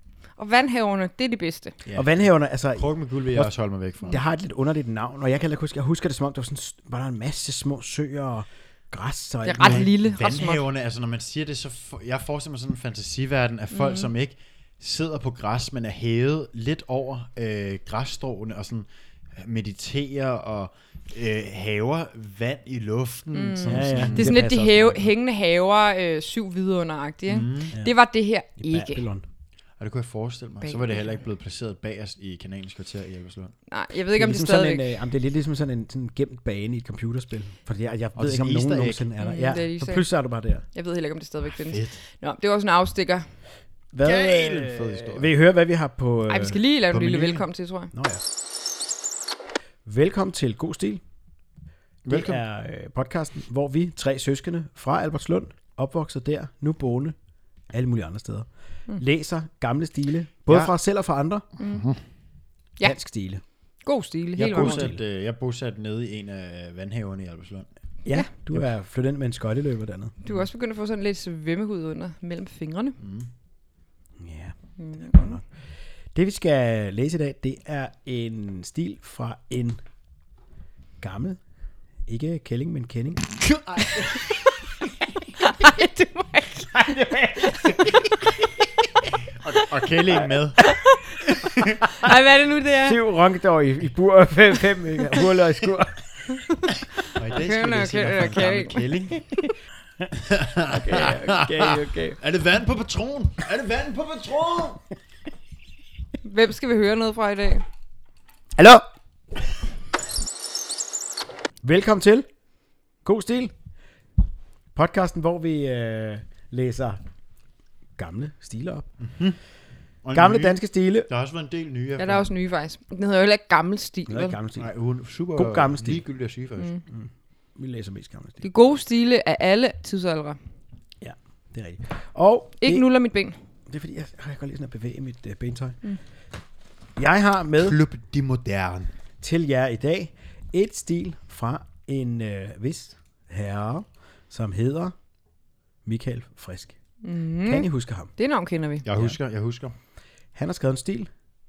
Og vandhaverne, det er de bedste. Ja. Og vandhæverne, altså, Krukken med guld vil jeg også holde mig væk fra. det har et lidt underligt navn, og jeg kan heller ikke huske, jeg husker det som om, der var, sådan, s- var der en masse små søer og græs. Og Det alt er ret muligt. lille, ret småt. Vandhaverne, altså når man siger det, så for, jeg forestiller mig sådan en fantasiverden af folk, mm. som ikke sidder på græs, men er hævet lidt over øh, græsstråene og sådan øh, mediterer og øh, haver vand i luften. Mm. Sådan, Ja, ja. Sådan, Det er sådan lidt Det passer de også have, meget godt. hængende haver, øh, syv vidunderagtige. Mm, ja. Det var det her ikke. Babylon. og det kunne jeg forestille mig. Så var det heller ikke blevet placeret bagerst i Kanalens kvarter i Elverslund. Nej, jeg ved ikke, om Det er, det ligesom sådan stadigvæk... en, øh, jamen, det er lidt ligesom sådan en sådan en gemt bane i et computerspil. For jeg, jeg det ved er ikke, sådan om nogen easter egg. nogensinde er der. Mm, ja, det er easter så egg. pludselig er du bare der. Jeg ved heller ikke, om det stadigvæk Ah, findes. Fedt. Nå, det var også en afstikker. Hvad, Galen fed historie. øh, vil I høre, hvad vi har på... øh, Ej, vi skal lige lave på en lille menuen. velkommen til, tror jeg. Nå ja. Velkommen til God Stil. Velkommen. Det er øh, podcasten, hvor vi tre søskende fra Albertslund, opvokset der, nu boende alle mulige andre steder, mm. læser gamle stile, både Ja. ja. fra os selv og fra andre. Mm. Ja. Dansk stile. God stil, Jeg helt er, vejen rundt. bosat, øh, jeg er bosat nede i en af vandhaverne i Albertslund. Ja, ja. du er flyttet ind med en skøjteløber dernede. Du er også begyndt at få sådan lidt svømmehud under mellem fingrene. Mm. Ja, Mm, det er godt nok. Det vi skal læse i dag, det er en stil fra en gammel, ikke kælling, men kending. Nej, du må ikke. Og Kælling med. Ej, hvad er det nu, det er? Syv ronkedår i, i bur og fem, fem øh, huller i skur. Og i dag Okay, skal nå, vi se, okay, hvad for en gammel okay. kælling. Okay, okay, okay. Er det vand på patron? Er det vand på patron? Hvem skal vi høre noget fra i dag? Hallo? Velkommen til God Stil, podcasten, hvor vi øh, læser gamle stiler op. Og Gamle nye. danske stile. Der har også været en del nye. Ja, der er også nye faktisk. Den hedder jo heller ikke Gammel Stil. Det er vel? ikke gamle stil. Nej, uden super God gammel stil. ligegyldigt at sige faktisk. Mm. Vi læser mest gamle stil. De gode stile af alle tidsaldre. Ja, det er rigtigt. Og Ikke det, nuller mit ben. det er fordi, jeg, jeg kan godt lide sådan at bevæge mit øh, bentøj. Mm. Jeg har med Klub de moderne. til jer i dag et stil fra en øh, vis herre, som hedder Michael Frisk. Mhm. Mm. Kan I huske ham? Det navn kender vi. Jeg husker, jeg husker. Han har skrevet en stil,